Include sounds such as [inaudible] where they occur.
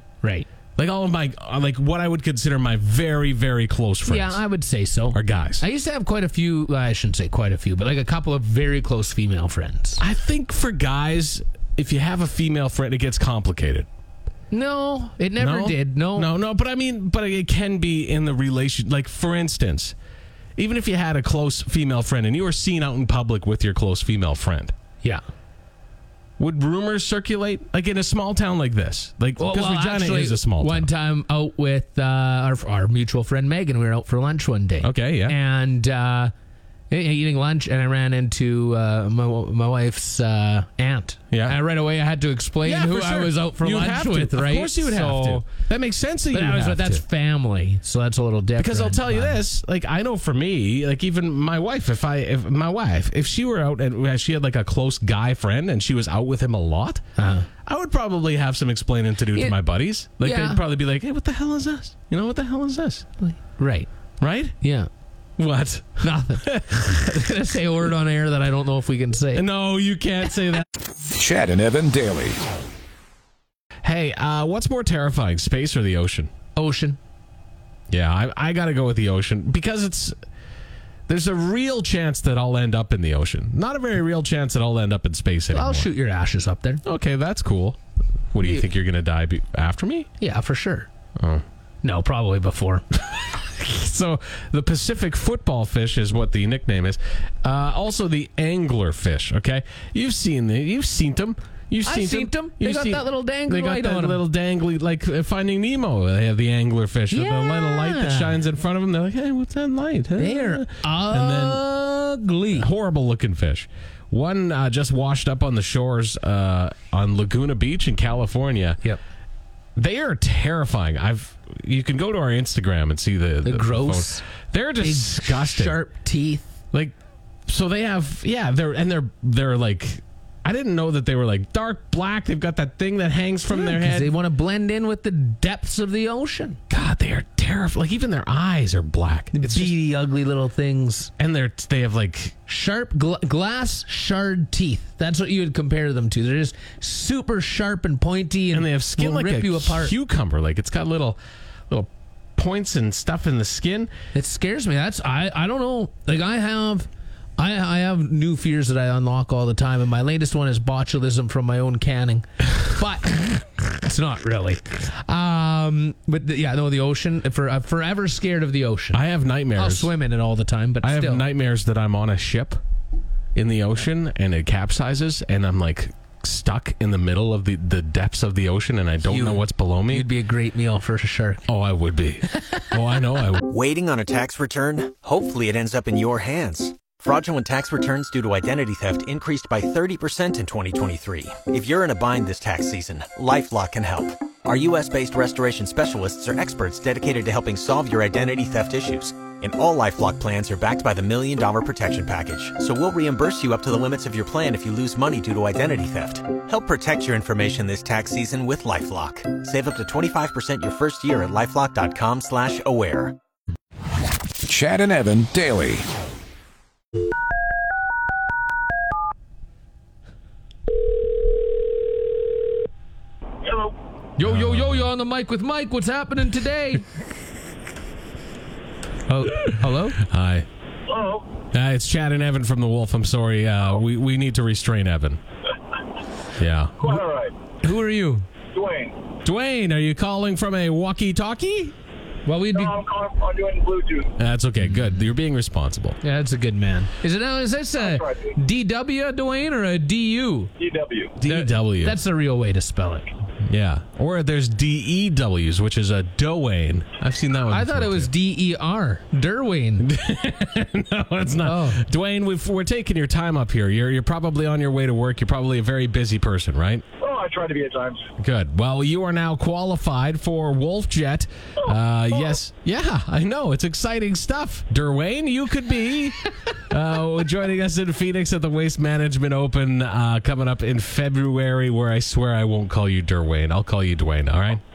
Right. like all of my uh, like what I would consider my very very close friends Yeah, I would say so. are guys. I I, used to have quite a few. well, I shouldn't say quite a few, but like a couple of very close female friends. think for guys, if you have a female friend, it gets complicated. No, it never no? did. No, no, no. But I mean, but it can be in the relation. Like for instance, even if you had a close female friend and you were seen out in public with your close female friend. Yeah. Would rumors circulate like in a small town like this? Like because Regina is a small one town. time out with uh, our our mutual friend Megan, we were out for lunch one day. Okay, yeah. And uh, e- eating lunch, and I ran into uh, my my wife's uh, aunt. Yeah. And right away, I had to explain yeah, who for I sure. was out for You'd have lunch to. with. Right. Of course, you would So- have to. That makes sense that But you I would was, have that's to. family, so that's a little different. Because I'll tell you but- this, like I know for me, like even my wife, if I, if my wife, if she were out and she had like a close guy friend and she was out with him a lot, Uh-huh. I would probably have some explaining to do to Yeah. my buddies. Like Yeah. they'd probably be like, "Hey, what the hell is this? You know what the hell is this? Right. Right? Yeah. What? Nothing. [laughs] I'm gonna say a word on air that I don't know if we can [laughs] say. No, you can't say that." Chad and Evan daily. [laughs] hey, uh, what's more terrifying, space or the ocean? Ocean. Yeah, I, I got to go with the ocean because it's there's a real chance that I'll end up in the ocean. Not a very real chance that I'll end up in space anymore. I'll shoot your ashes up there. Okay, that's cool. What do you think you're gonna die be- after me? [laughs] Yeah, for sure. No, probably before. So the Pacific football fish is what the nickname is. Uh, also the angler fish. Okay, you've seen the, you've seen them. You've [laughs] I've seen seen them. They You've got that little dangly They got light that on 'em. little dangly, like uh, Finding Nemo. They have the angler fish with the little light that Yeah. shines in front of them. They're like, hey, what's that light? huh?" They're ugly. horrible looking fish. One uh, just washed up on the shores uh, on Laguna Beach in California. Yep. They are terrifying. I've you can go to our Instagram and see the, the, gross, photos. They're disgusting. Sharp teeth. Like so they have yeah, they're and they're they're like I didn't know that they were like dark black. They've got that thing that hangs from their Because head. They want to blend in with the depths of the ocean. God, they are terrifying. Like even their eyes are black. It's just, Beady, ugly little things. and they're they have like Sharp gl- glass shard teeth. That's what you would compare them to. They're just super sharp and pointy, and, and they have skin will like rip a you apart. cucumber. Like it's got little little points and stuff in the skin. It scares me. That's I. I don't know. Like I have, I I have new fears that I unlock all the time, and my latest one is botulism from my own canning, but [laughs] it's not really. Um, but the, yeah, no, the ocean. For I'm forever scared of the ocean. I have nightmares. I'll swim in it all the time, but I have still. nightmares that I'm on a ship in the ocean and it capsizes and I'm like stuck in the middle of the, the depths of the ocean and I don't You- know what's below me. You'd be a great meal for a shark. oh, I would be. oh, I know I would. Waiting on a tax return? Hopefully, it ends up in your hands. Fraudulent tax returns due to identity theft increased by 30% in 2023. If you're in a bind this tax season, LifeLock can help. Our U.S. based restoration specialists are experts dedicated to helping solve your identity theft issues. And all LifeLock plans are backed by the Million Dollar Protection Package. So we'll reimburse you up to the limits of your plan if you lose money due to identity theft. Help protect your information this tax season with LifeLock. Save up to 25% your first year at LifeLock.com slash aware. Chad and Evan daily. Hello. Yo yo yo! You're on the mic with Mike. What's happening today? [laughs] oh, hello. Hi. Hello. Uh, it's Chad and Evan from The Wolf. I'm sorry. Uh, we, we need to restrain Evan. Yeah. Quite all right. Who are you? Dwayne. Dwayne, are you calling from a walkie talkie? Well, we'd be. No, I'm calling. I'm doing Bluetooth. That's okay. Good. You're being responsible. Yeah, that's a good man. Is it now? Is this a right, dude. DW Dwayne or a DU? DW. DW. That's the real way to spell it. yeah. Or there's DEWs, which is a Doane. I've seen that one. I thought it before, was too. D E R Derwayne. No, [laughs] it's not. Oh. Dwayne, we've, we're taking your time up here. You're, you're probably on your way to work. You're probably a very busy person, right? Oh, I try to be at times. Good. Well, you are now qualified for WolfJet. Oh, Uh, yes. Yeah, I know. It's exciting stuff. Derwayne, you could [laughs] be uh, joining us in Phoenix at the Waste Management Open uh, coming up in February, where I swear I won't call you Derwayne. I'll call you Dwayne, all right?